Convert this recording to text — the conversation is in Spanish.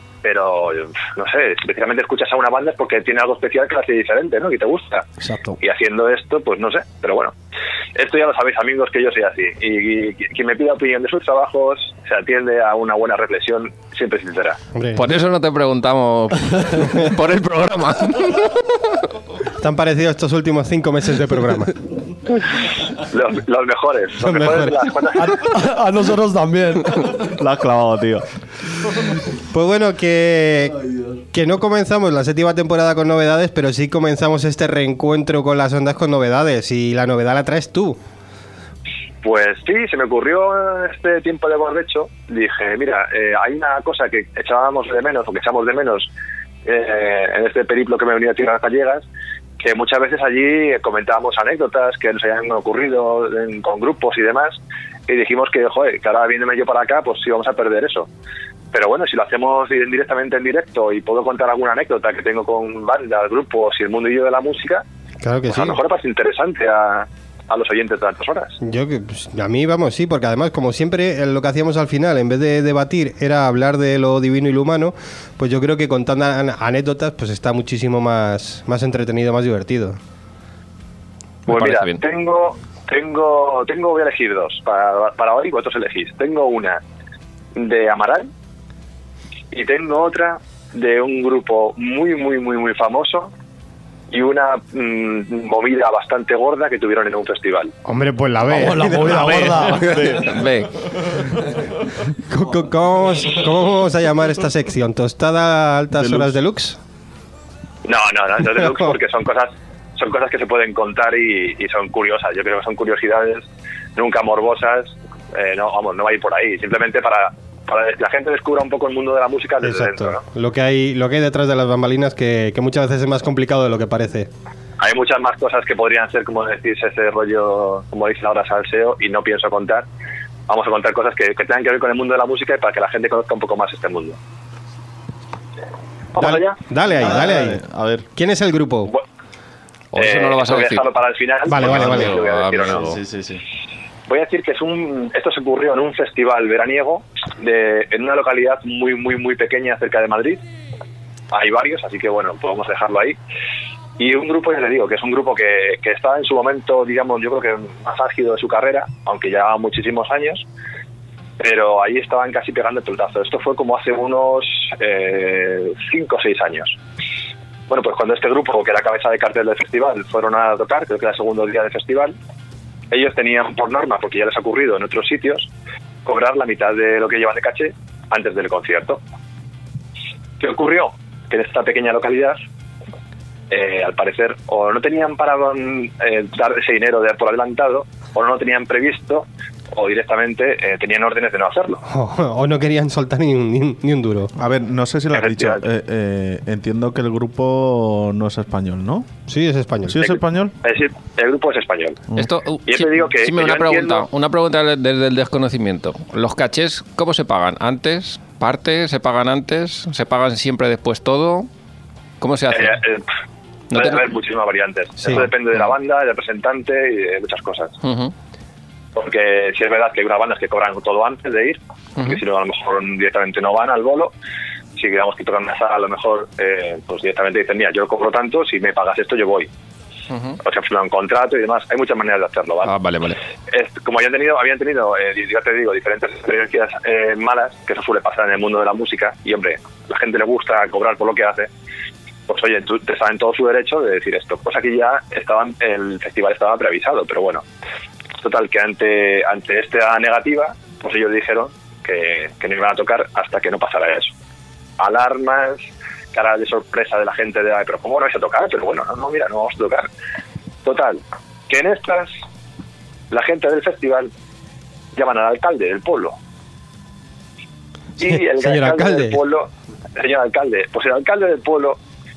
pero no sé, especialmente escuchas a una banda es porque tiene algo especial que la hace diferente, ¿no? Que te gusta. Exacto. Y haciendo esto, pues no sé, pero bueno. Esto ya lo sabéis, amigos, que yo soy así. Y, y quien me pida opinión de sus trabajos se atiende a una buena reflexión, siempre sincera. Hombre, Por eso no te preguntamos por el programa. tan parecidos estos últimos cinco meses de programa. Los, los mejores, los, Los mejores, mejores. de las cuantas- A, a nosotros también. La has clavado, tío. Pues bueno, que, que no comenzamos la séptima temporada con novedades, pero sí comenzamos este reencuentro con las ondas con novedades. Y la novedad la traes tú. Pues sí, se me ocurrió este tiempo de bordecho. Dije, mira, eh, hay una cosa que echábamos de menos, o que echamos de menos eh, en este periplo que me he venido a tierras gallegas, que muchas veces allí comentábamos anécdotas que nos hayan ocurrido en- con grupos y demás. y dijimos que, joder, que ahora viéndome yo para acá, pues sí vamos a perder eso. Pero bueno, si lo hacemos di- directamente en directo y puedo contar alguna anécdota que tengo con bandas, grupos y el mundillo de la música, Claro que pues sí. a lo mejor parece interesante a, a los oyentes de tantas horas. Yo que pues, a mí vamos sí, porque además como siempre eh, lo que hacíamos al final en vez de debatir era hablar de lo divino y lo humano, pues yo creo que contando an- anécdotas pues está muchísimo más más entretenido, más divertido. Pues mira, bien. tengo, tengo, tengo, voy a elegir dos para, para hoy, vosotros elegís. Tengo una de Amaral y tengo otra de un grupo muy, muy, muy, muy famoso y una mm, movida bastante gorda que tuvieron en un festival. Hombre, pues la ve. Vamos, la movida gorda. Ve, ¿Cómo, cómo- cómo vamos, a llamar esta sección? ¿Tostada a altas Deluxe. horas deluxe? No, no, no, no es deluxe porque son cosas, son cosas que se pueden contar y, y son curiosas. Yo creo que son curiosidades nunca morbosas. Eh, no, vamos, no va a ir por ahí. Simplemente para, para que la gente descubra un poco el mundo de la música desde Exacto. dentro, ¿no? Lo que hay lo que hay detrás de las bambalinas que, que muchas veces es más complicado de lo que parece. Hay muchas más cosas que podrían ser, como decís, ese rollo, como dice ahora, salseo, y no pienso contar. Vamos a contar cosas que, que tengan que ver con el mundo de la música y para que la gente conozca un poco más este mundo. ¿Vamos Dale, allá? dale ahí, dale ahí. A ver. ¿Quién es el grupo? Bu- o eso no lo vas a voy decir. dejarlo para el final. Vale, vale, vale. sé si lo voy a decir o no. Amigo. Sí, sí, sí. Voy a decir que es un, esto se ocurrió en un festival veraniego de, en una localidad muy, muy, muy pequeña cerca de Madrid. Hay varios, así que bueno, podemos dejarlo ahí. Y un grupo, ya le digo, que es un grupo que, que estaba en su momento, digamos, yo creo que más álgido de su carrera, aunque ya muchísimos años, pero ahí estaban casi pegando el pelotazo. Esto fue como hace unos 5 o 6 años. Bueno, pues cuando este grupo, que era cabeza de cartel del festival, fueron a tocar, creo que era el segundo día del festival, ellos tenían por norma, porque ya les ha ocurrido en otros sitios, cobrar la mitad de lo que llevan de caché antes del concierto. ¿Qué ocurrió? Que en esta pequeña localidad, eh, al parecer, o no tenían para eh, dar ese dinero de, por adelantado, o no lo tenían previsto, o directamente eh, tenían órdenes de no hacerlo. O, o no querían soltar ni un, ni un- ni un duro. A ver, no sé si lo has dicho. Eh, eh, entiendo que el grupo no es español, ¿no? Sí, es español. ¿Sí es español? Es decir, el grupo es español. Esto, uh, yo sí- te digo que- sí, que una pregunta, entiendo- una pregunta desde el desconocimiento. ¿Los cachés cómo se pagan? ¿Antes? ¿Parte? ¿Se pagan antes? ¿Se pagan siempre después todo? ¿Cómo se hace? Eh, eh, No puede te- haber muchísimas variantes. Sí. Eso depende de la banda, del representante y de muchas cosas. Ujú. Porque si es verdad que hay unas bandas que cobran todo antes de ir, porque Ujú. si no, a lo mejor directamente no van al bolo. Si digamos que tocan una sala, a lo mejor eh, pues directamente dicen, mira, yo cobro tanto, si me pagas esto, yo voy. O sea, firman un contrato y demás. Hay muchas maneras de hacerlo, ¿vale? Ah, vale, vale. Es- como habían tenido, habían tenido eh, ya te digo, diferentes experiencias eh, malas, que eso suele pasar en el mundo de la música, y hombre, la gente le gusta cobrar por lo que hace, pues oye, tú, te está en todo su derecho de decir esto. Pues aquí ya estaban, el festival estaba preavisado, pero bueno, total, que ante, ante esta negativa, pues ellos dijeron que, que no iban a tocar hasta que no pasara eso. Alarmas, cara de sorpresa de la gente de, "Ay, pero ¿cómo no vais a tocar? Pero bueno, no, no, mira, no vamos a tocar. Total, que en estas la gente del festival llaman al alcalde del pueblo. Y el Señor alcalde, alcalde. del pueblo, señor alcalde, pues el alcalde del pueblo